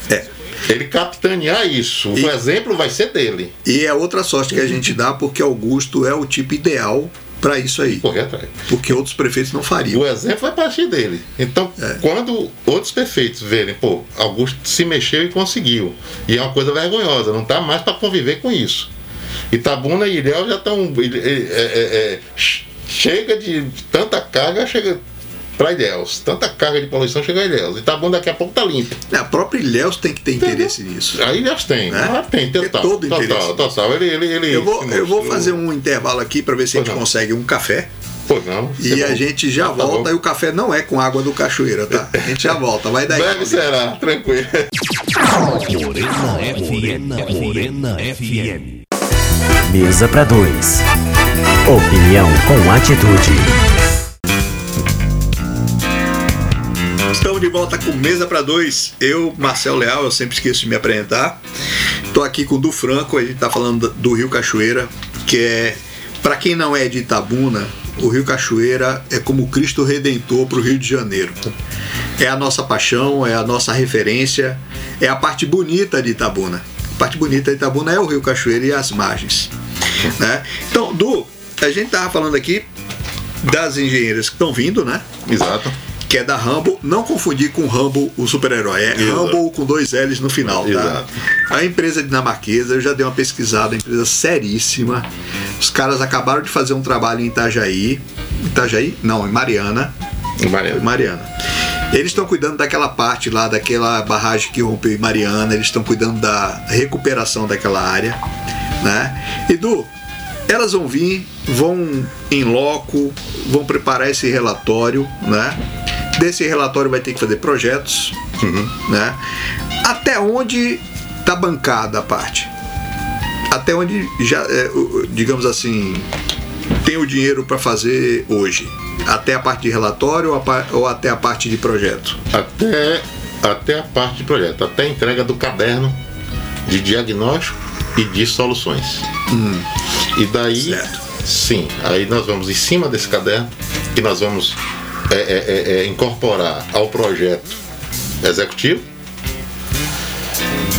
É ele capitanear isso. E, o exemplo vai ser dele. E é outra sorte que a gente dá, porque Augusto é o tipo ideal para isso aí. Correr atrás. Porque outros prefeitos não fariam. O exemplo vai partir dele. Então, é. quando outros prefeitos verem, pô, Augusto se mexeu e conseguiu. E é uma coisa vergonhosa, não tá mais para conviver com isso. Itabuna e Ilhéu já estão. É, é, é, chega de tanta carga, chega para Ilhéus. Tanta carga de poluição chega a Ilhéus. E tá bom, daqui a pouco tá limpo. É, a própria Ilhéus tem que ter interesse nisso. A Ilhéus tem, né? Ah, tem, total. Tem todo total, interesse. Total, total. Ele, ele, ele eu vou, eu vou fazer um intervalo aqui para ver se pois a gente não. consegue um café. Pois não. E a gente já tá volta bom. e o café não é com água do cachoeira, tá? A gente já volta. Vai daí. Breve será, tranquilo. Morena FM. Morena FM. Mesa para dois. Opinião com atitude. Estamos de volta com Mesa para Dois. Eu, Marcel Leal, eu sempre esqueço de me apresentar. Estou aqui com o Du Franco, a gente está falando do Rio Cachoeira, que é, para quem não é de Itabuna, o Rio Cachoeira é como Cristo Redentor para o Rio de Janeiro. É a nossa paixão, é a nossa referência, é a parte bonita de Itabuna. A parte bonita de Itabuna é o Rio Cachoeira e as margens. Né? Então, Du, a gente estava falando aqui das engenheiras que estão vindo, né? Exato que é da Rambo, não confundir com Rambo, o super-herói, é Exato. Rambo com dois L's no final, tá? Exato. A empresa dinamarquesa, eu já dei uma pesquisada, empresa seríssima. Os caras acabaram de fazer um trabalho em Itajaí. Itajaí? Não, em Mariana. Em Mariana. Mariana. Eles estão cuidando daquela parte lá, daquela barragem que rompeu em Mariana, eles estão cuidando da recuperação daquela área, né? E Du, elas vão vir, vão em loco, vão preparar esse relatório, né? Desse relatório vai ter que fazer projetos, uhum. né? Até onde está bancada a parte? Até onde já, é, digamos assim, tem o dinheiro para fazer hoje? Até a parte de relatório ou, a, ou, até a parte de projeto? Até, até a parte de projeto, até a entrega do caderno de diagnóstico e de soluções. Hum. E daí, certo. sim, aí nós vamos em cima desse caderno e nós vamos é, é, é, é, incorporar ao projeto executivo,